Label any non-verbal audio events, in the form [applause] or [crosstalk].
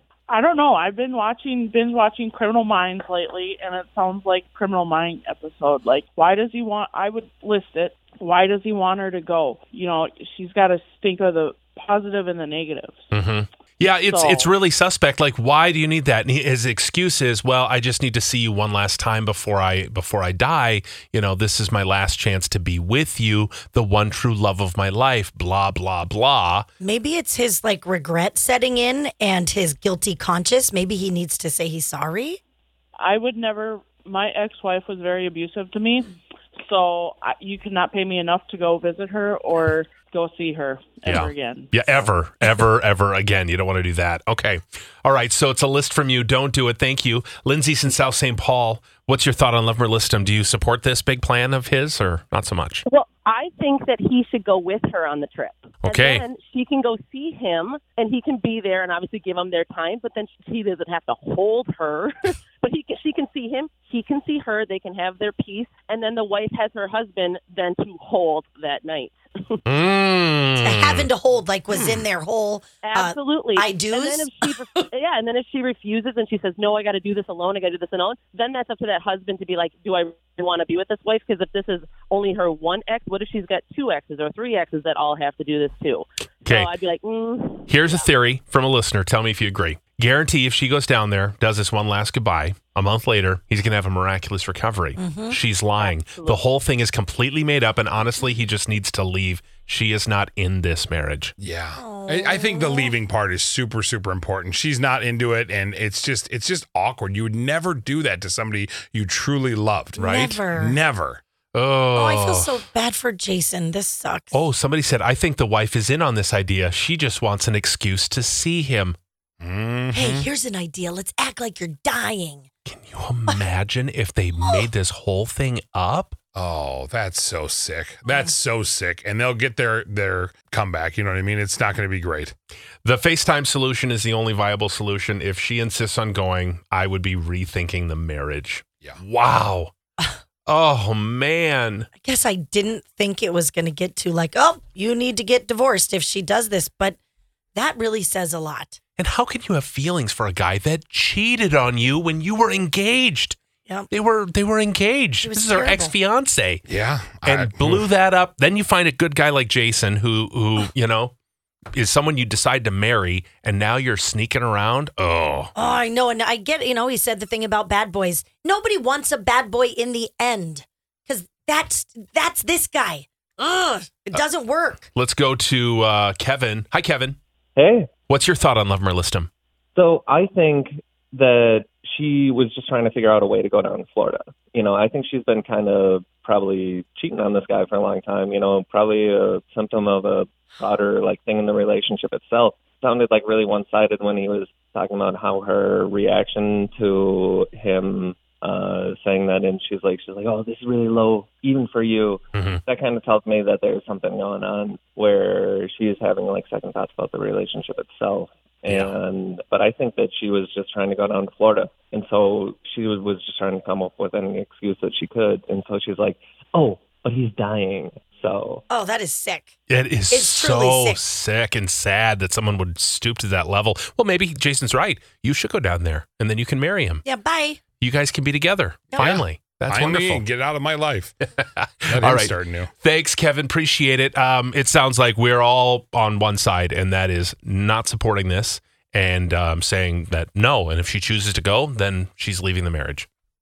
I don't know. I've been watching binge watching Criminal Minds lately, and it sounds like Criminal Mind episode. Like, why does he want? I would list it. Why does he want her to go? You know, she's got to think of the positive and the negative. Mm-hmm. Yeah, it's So- it's really suspect. Like, why do you need that? And he, his excuse is, well, I just need to see you one last time before I before I die. You know, this is my last chance to be with you, the one true love of my life. Blah blah blah. Maybe it's his like regret setting in and his guilty conscience. Maybe he needs to say he's sorry. I would never. My ex-wife was very abusive to me, so I, you could not pay me enough to go visit her or go see her ever Yeah. again. Yeah, ever, ever, [laughs] ever again. You don't want to do that. Okay, all right. So it's a list from you. Don't do it. Thank you, Lindsay's in South St. Paul. What's your thought on Love Merlistum? Do you support this big plan of his, or not so much? Well, I think that he should go with her on the trip. Okay. And then she can go see him, and he can be there, and obviously give them their time. But then he doesn't have to hold her. [laughs] but he can, she can see him. He can see her. They can have their peace, and then the wife has her husband then to hold that night. Mm. [laughs] Having to hold like was in their whole. Absolutely. I do's? And then if she, ref- yeah, and then if she refuses and she says, "No, I got to do this alone. I got to do this alone," then that's up to that husband to be like, "Do I really want to be with this wife? Because if this is only her one ex, what if she's got two exes or three exes that all have to do this too?" Okay. So I'd be like, mm, Here's a theory from a listener. Tell me if you agree. Guarantee if she goes down there, does this one last goodbye, a month later, he's going to have a miraculous recovery. Mm-hmm. She's lying. The whole thing is completely made up. And honestly, he just needs to leave. She is not in this marriage. Yeah. I, I think the leaving part is super, super important. She's not into it and it's just it's just awkward. You would never do that to somebody you truly loved, right? Never. Never. Oh, Oh, I feel so bad for Jason. This sucks. Oh, somebody said, I think the wife is in on this idea. She just wants an excuse to see him. Mm-hmm. Hey, here's an idea. Let's act like you're dying. Can you [laughs] imagine if they made this whole thing up? Oh, that's so sick. That's so sick. And they'll get their their comeback. You know what I mean? It's not going to be great. The FaceTime solution is the only viable solution. If she insists on going, I would be rethinking the marriage. Yeah. [laughs] Wow. Oh man. I guess I didn't think it was going to get to like, oh, you need to get divorced if she does this, but that really says a lot. And how can you have feelings for a guy that cheated on you when you were engaged? Yep. They were they were It engaged. was This is her terrible. ex-fiance. Yeah. And I- blew that up. Then you find a good guy like Jason who [sighs] who, you know, is someone you decide to marry and now you're sneaking around. Oh. Oh, I know. And I get, you know, he said the thing about bad boys. Nobody wants a bad boy in the end because that's that's this guy. Ugh, it doesn't work. Let's go to uh, Kevin. Hi Kevin. Hey. What's your thought on Love Merlistum? So I think that she was just trying to figure out a way to go down to Florida. You know, I think she's been kind of probably cheating on this guy for a long time, you know, probably a symptom of a broader like thing in the relationship itself. Sounded like really one sided when he was talking about how her reaction to him uh saying that and she's like she's like, Oh, this is really low even for you that kind of tells me that there's something going on where she's having like second thoughts about the relationship itself. And but I think that she was just trying to go down to Florida, and so she was, was just trying to come up with any excuse that she could. And so she's like, "Oh, but he's dying." So Oh, that is sick. It is It's truly so sick. sick. and sad that someone would stoop to that level. Well, maybe Jason's right. You should go down there and then you can marry him. Yeah, bye. You guys can be together. Oh, Yeah. Finally. That's Find me wonderful. [laughs] and Get out of my life. [laughs] That All is right. starting new. Thanks, Kevin. Appreciate it. Um, it sounds like we're all on one side, and that is not supporting this and um, saying that no. And if she chooses to go, then she's leaving the marriage.